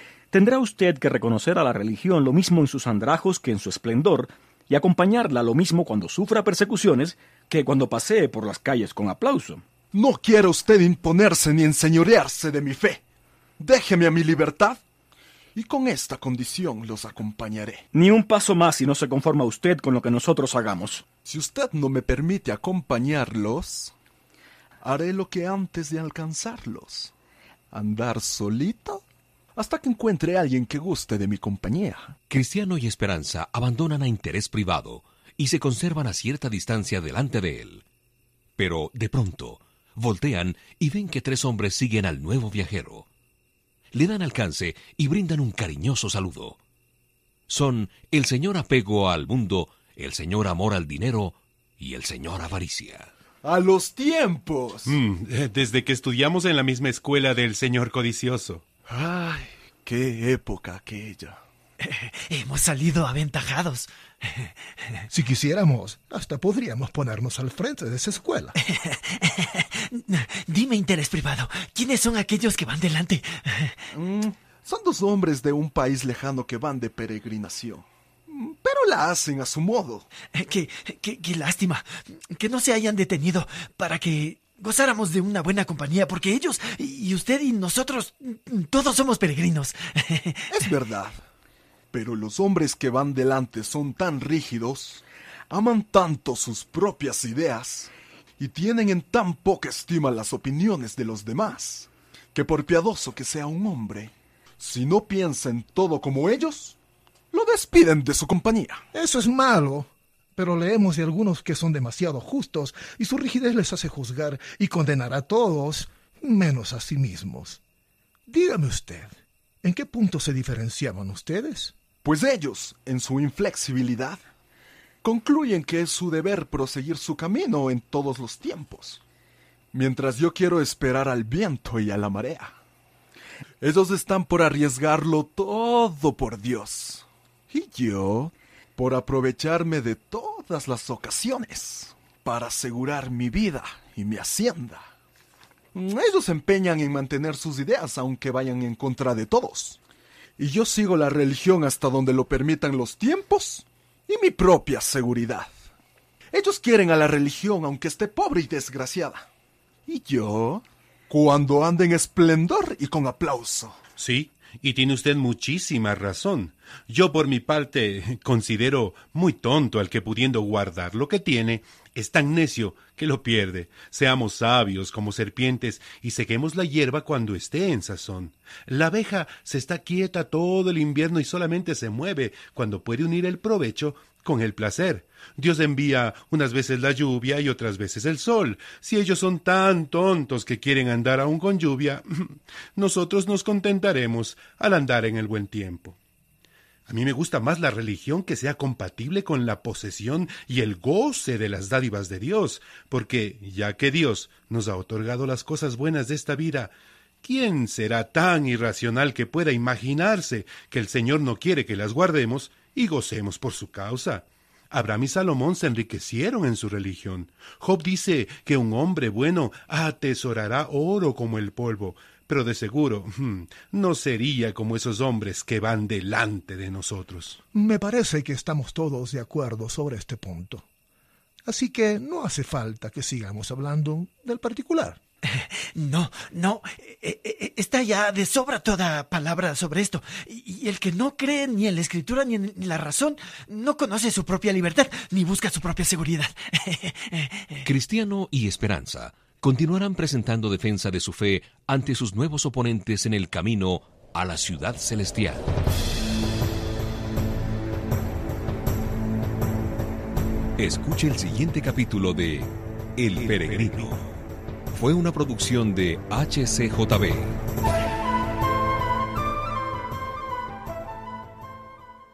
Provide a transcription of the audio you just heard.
Tendrá usted que reconocer a la religión lo mismo en sus andrajos que en su esplendor, y acompañarla lo mismo cuando sufra persecuciones que cuando pasee por las calles con aplauso. No quiere usted imponerse ni enseñorearse de mi fe. Déjeme a mi libertad y con esta condición los acompañaré. Ni un paso más si no se conforma usted con lo que nosotros hagamos. Si usted no me permite acompañarlos, haré lo que antes de alcanzarlos. Andar solito hasta que encuentre a alguien que guste de mi compañía. Cristiano y Esperanza abandonan a interés privado y se conservan a cierta distancia delante de él. Pero, de pronto, voltean y ven que tres hombres siguen al nuevo viajero le dan alcance y brindan un cariñoso saludo. Son el señor apego al mundo, el señor amor al dinero y el señor avaricia. A los tiempos. Mm, desde que estudiamos en la misma escuela del señor codicioso. Ay, qué época aquella. Hemos salido aventajados. Si quisiéramos, hasta podríamos ponernos al frente de esa escuela. Dime, interés privado, ¿quiénes son aquellos que van delante? Mm, son dos hombres de un país lejano que van de peregrinación. Mm, Pero la hacen a su modo. Qué, qué, qué lástima que no se hayan detenido para que gozáramos de una buena compañía, porque ellos y usted y nosotros todos somos peregrinos. Es verdad. Pero los hombres que van delante son tan rígidos, aman tanto sus propias ideas y tienen en tan poca estima las opiniones de los demás, que por piadoso que sea un hombre, si no piensa en todo como ellos, lo despiden de su compañía. Eso es malo. Pero leemos de algunos que son demasiado justos y su rigidez les hace juzgar y condenar a todos, menos a sí mismos. Dígame usted, ¿en qué punto se diferenciaban ustedes? Pues ellos, en su inflexibilidad, concluyen que es su deber proseguir su camino en todos los tiempos, mientras yo quiero esperar al viento y a la marea. Ellos están por arriesgarlo todo por Dios, y yo por aprovecharme de todas las ocasiones para asegurar mi vida y mi hacienda. Ellos se empeñan en mantener sus ideas aunque vayan en contra de todos Y yo sigo la religión hasta donde lo permitan los tiempos y mi propia seguridad. Ellos quieren a la religión aunque esté pobre y desgraciada. Y yo, cuando ande en esplendor y con aplauso. Sí, y tiene usted muchísima razón. Yo por mi parte considero muy tonto al que pudiendo guardar lo que tiene, es tan necio que lo pierde. Seamos sabios como serpientes y sequemos la hierba cuando esté en sazón. La abeja se está quieta todo el invierno y solamente se mueve cuando puede unir el provecho con el placer. Dios envía unas veces la lluvia y otras veces el sol. Si ellos son tan tontos que quieren andar aún con lluvia, nosotros nos contentaremos al andar en el buen tiempo. A mí me gusta más la religión que sea compatible con la posesión y el goce de las dádivas de Dios, porque ya que Dios nos ha otorgado las cosas buenas de esta vida, ¿quién será tan irracional que pueda imaginarse que el Señor no quiere que las guardemos y gocemos por su causa? Abraham y Salomón se enriquecieron en su religión. Job dice que un hombre bueno atesorará oro como el polvo, pero de seguro hmm, no sería como esos hombres que van delante de nosotros. Me parece que estamos todos de acuerdo sobre este punto. Así que no hace falta que sigamos hablando del particular. No, no, eh, eh, está ya de sobra toda palabra sobre esto. Y el que no cree ni en la escritura ni en la razón, no conoce su propia libertad, ni busca su propia seguridad. Cristiano y Esperanza continuarán presentando defensa de su fe ante sus nuevos oponentes en el camino a la ciudad celestial. Escuche el siguiente capítulo de El Peregrino. Fue una producción de HCJB.